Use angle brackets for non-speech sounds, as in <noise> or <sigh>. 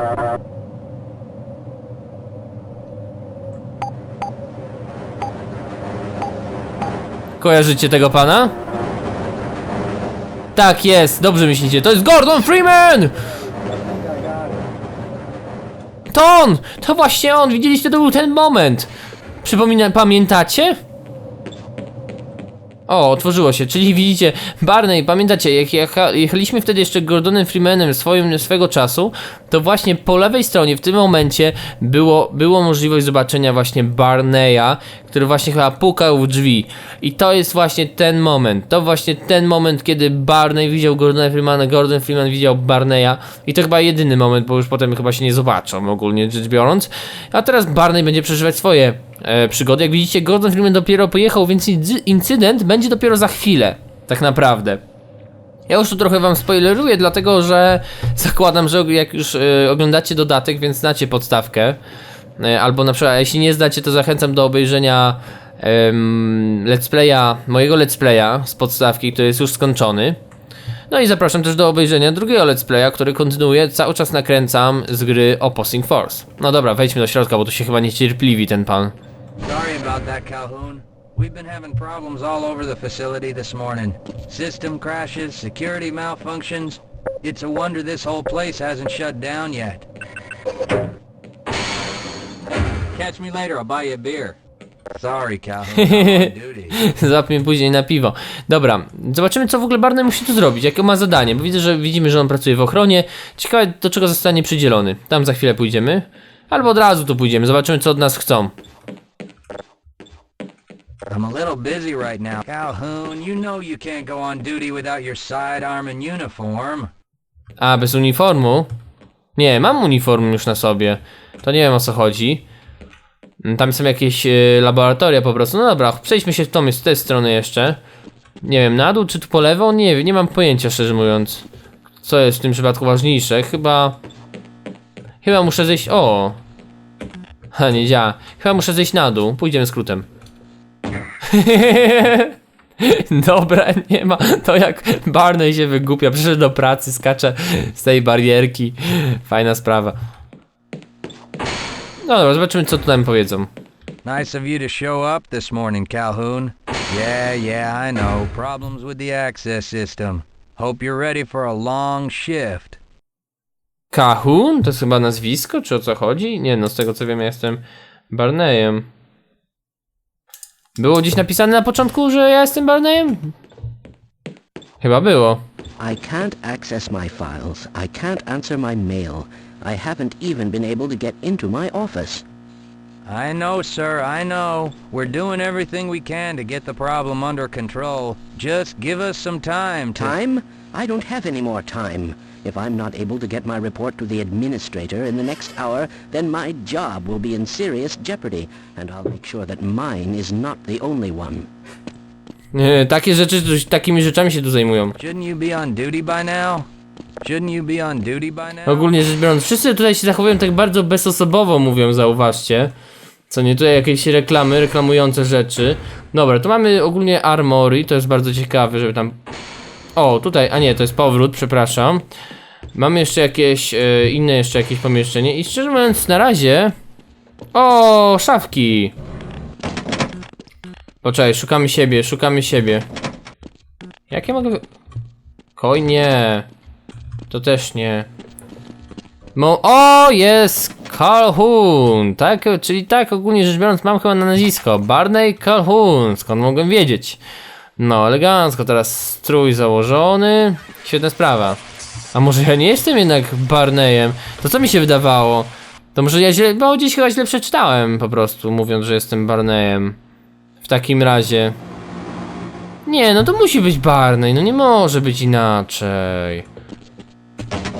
Kojarzycie tego pana? Tak jest, dobrze myślicie, to jest Gordon Freeman! To on! To właśnie on, widzieliście, to był ten moment! Przypomina, pamiętacie? O, otworzyło się, czyli widzicie, Barney, pamiętacie, jak jecha, jechaliśmy wtedy jeszcze Gordonem Freemanem swoim, swego czasu, to właśnie po lewej stronie w tym momencie było, było możliwość zobaczenia właśnie Barneya, który właśnie chyba pukał w drzwi. I to jest właśnie ten moment, to właśnie ten moment, kiedy Barney widział Gordona Freemana, Gordon Freeman widział Barneya i to chyba jedyny moment, bo już potem chyba się nie zobaczą ogólnie rzecz biorąc. A teraz Barney będzie przeżywać swoje e, przygody. Jak widzicie, Gordon Freeman dopiero pojechał, więc incy- incydent będzie dopiero za chwilę, tak naprawdę. Ja już tu trochę wam spoileruję, dlatego że zakładam, że jak już e, oglądacie dodatek, więc znacie podstawkę. E, albo na przykład, jeśli nie znacie, to zachęcam do obejrzenia em, let's playa, mojego let's playa z podstawki, który jest już skończony. No i zapraszam też do obejrzenia drugiego let's playa, który kontynuuję, cały czas nakręcam z gry Opposing Force. No dobra, wejdźmy do środka, bo tu się chyba niecierpliwi ten pan. Sorry about that, Calhoun. We've been having problems all over the facility this morning. System crashes, security malfunctions. It's a wonder this whole place hasn't shut down yet. Catch me later, I'll buy you a beer. Sorry, Calhoun. <laughs> I'm on duty. Złap mnie później na piwo. Dobra, zobaczymy co w ogóle Barney musi tu zrobić, jakie ma zadanie, bo widzę, że widzimy, że on pracuje w ochronie. Ciekawe do czego zostanie przydzielony. Tam za chwilę pójdziemy. Albo od razu tu pójdziemy, zobaczymy co od nas chcą. I'm a little busy right now. Calhoun, you know you can't go on duty without your sidearm and uniform. A, bez uniformu? Nie, mam uniform już na sobie. To nie wiem o co chodzi. Mm, Tam są jakieś e, laboratoria po prostu. No dobra, przejdźmy się w tą z tej strony jeszcze. Nie wiem, na dół czy tu po lewo? Nie nie mam pojęcia szczerze mówiąc. Co jest w tym przypadku ważniejsze? Chyba... Chyba muszę zejść... O! Ha, nie działa. Chyba muszę zejść na dół. Pójdziemy skrótem. <laughs> Dobra, nie ma. To jak Barney się wygłupia, przyszedł do pracy, skacze z tej barierki. Fajna sprawa. No dobra, zobaczymy co tu nam powiedzą. Nice of you to show up this morning, Calhoun. Yeah, yeah, I know. Problems with the access system. Hope you're ready for a long shift. Kahun? To jest chyba nazwisko, czy o co chodzi? Nie no, z tego co wiem, ja jestem Barneyem. Było gdzieś napisane na początku, że ja jestem Barneyem? Chyba było. I can't access my files. I can't answer my mail. I haven't even been able to get into my office. I know, sir, I know. We're doing everything we can to get the problem under control. Just give us some time to... Time? I don't have any more time. If I'm not able to get my report to the administrator in the next hour, then my job will be in serious jeopardy, and I'll make sure that mine is not the only one. Nie, takie rzeczy, takimi rzeczami się tu zajmują. Shouldn't you be on duty by now? Ogólnie rzecz biorąc, wszyscy tutaj się zachowują tak bardzo bezosobowo, mówią, zauważcie. Co nie, tutaj jakieś reklamy, reklamujące rzeczy. Dobra, tu mamy ogólnie Armory, to jest bardzo ciekawe, żeby tam... O, tutaj, a nie, to jest powrót, przepraszam. Mamy jeszcze jakieś, e, inne jeszcze jakieś pomieszczenie i szczerze mówiąc, na razie... O, szafki! Poczekaj, szukamy siebie, szukamy siebie. Jakie mogę... wy- Koj, nie. To też nie. Mo o, jest Calhoun, tak, czyli tak ogólnie rzecz biorąc mam chyba na nazwisko, Barney Calhoun, skąd mogłem wiedzieć. No, elegancko, teraz strój założony, świetna sprawa. A może ja nie jestem jednak Barneyem? To co mi się wydawało? To może ja źle, bo gdzieś chyba źle przeczytałem po prostu, mówiąc, że jestem Barneyem. W takim razie... Nie, no to musi być Barney, no nie może być inaczej.